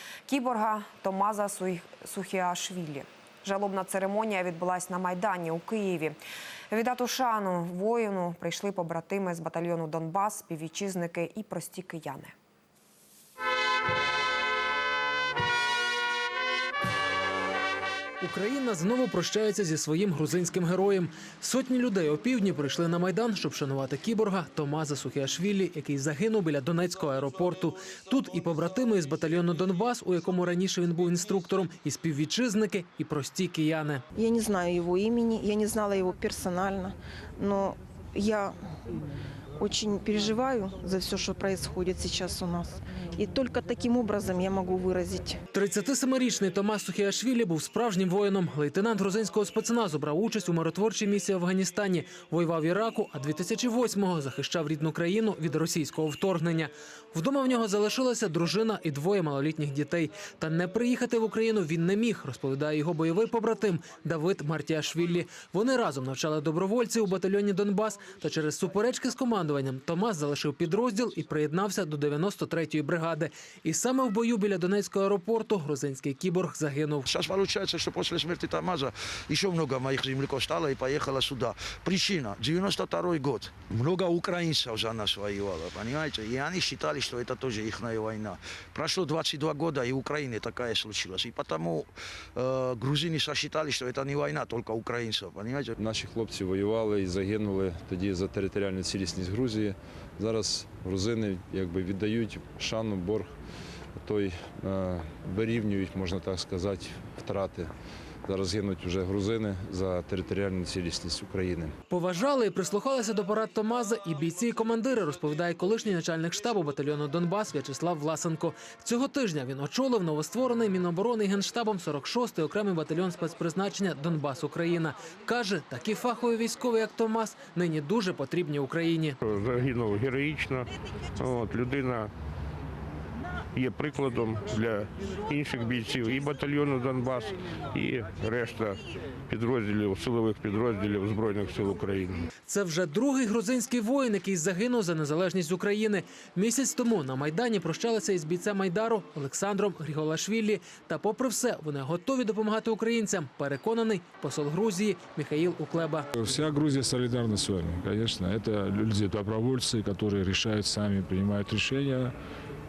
Кіборга Томаза Сухіашвілі. Жалобна церемонія відбулась на Майдані у Києві. Від шану воїну прийшли побратими з батальйону Донбас, співвітчизники і прості кияни. Україна знову прощається зі своїм грузинським героєм. Сотні людей опівдні прийшли на майдан, щоб шанувати кіборга Томаза Сухіашвілі, який загинув біля Донецького аеропорту. Тут і побратими із батальйону Донбас, у якому раніше він був інструктором, і співвітчизники, і прості кияни. Я не знаю его имени, я не знала его персонально, но я очень переживаю за все, что происходит сейчас у нас. И только таким образом я могу выразить 37-річний Томас Сухіашвілі був справжнім воїном. Лейтенант грузинського спецназу брав участь у миротворчій місії в Афганістані, воював в Іраку, а 2008-го захищав рідну країну від російського вторгнення. Вдома в нього залишилася дружина і двоє малолітніх дітей. Та не приїхати в Україну він не міг, розповідає його бойовий побратим Давид Мартіашвілі. Вони разом навчали добровольців у батальйоні Донбас. Та через суперечки з командуванням. Томас залишив підрозділ і приєднався до 93-ї бригади. І саме в бою біля Донецького аеропорту грузинський кіборг загинув. Зараз виходить, що після смерті Тамаза ще багато моїх земляків стало і поїхало сюди. Причина 92-й год. Много українців за нас воювало, розумієте? І вони вважали, що це теж їхня війна. Пройшло 22 года, і в Україні така случилась. І тому э, грузини вважали, що це не війна, тільки українців, розумієте? Наші хлопці воювали і загинули тоді за територіальну цілісність Грузії. Зараз грузини якби віддають шану, борг той е, вирівнюють, можна так сказати, втрати. Зараз гинуть вже грузини за територіальну цілісність України. Поважали і прислухалися до порад Томаза і бійці і командири, розповідає колишній начальник штабу батальйону Донбас В'ячеслав Власенко. Цього тижня він очолив новостворений Міноборони генштабом 46-й окремий батальйон спецпризначення Донбас Україна. Каже, такі фахові військові, як Томас, нині дуже потрібні Україні. загинув героїчно. От, людина є прикладом для інших бійців і батальйону Донбас, і решта підрозділів, силових підрозділів збройних сил України. Це вже другий грузинський воїн, який загинув за незалежність України. Місяць тому на майдані прощалися із бійцем майдару Олександром Гріголашвілі. Та, попри все, вони готові допомагати українцям. Переконаний посол Грузії Михаїл Уклеба. Вся Грузія солідарна з вами, звісно. Це люди добровольці, які рішають самі, приймають рішення.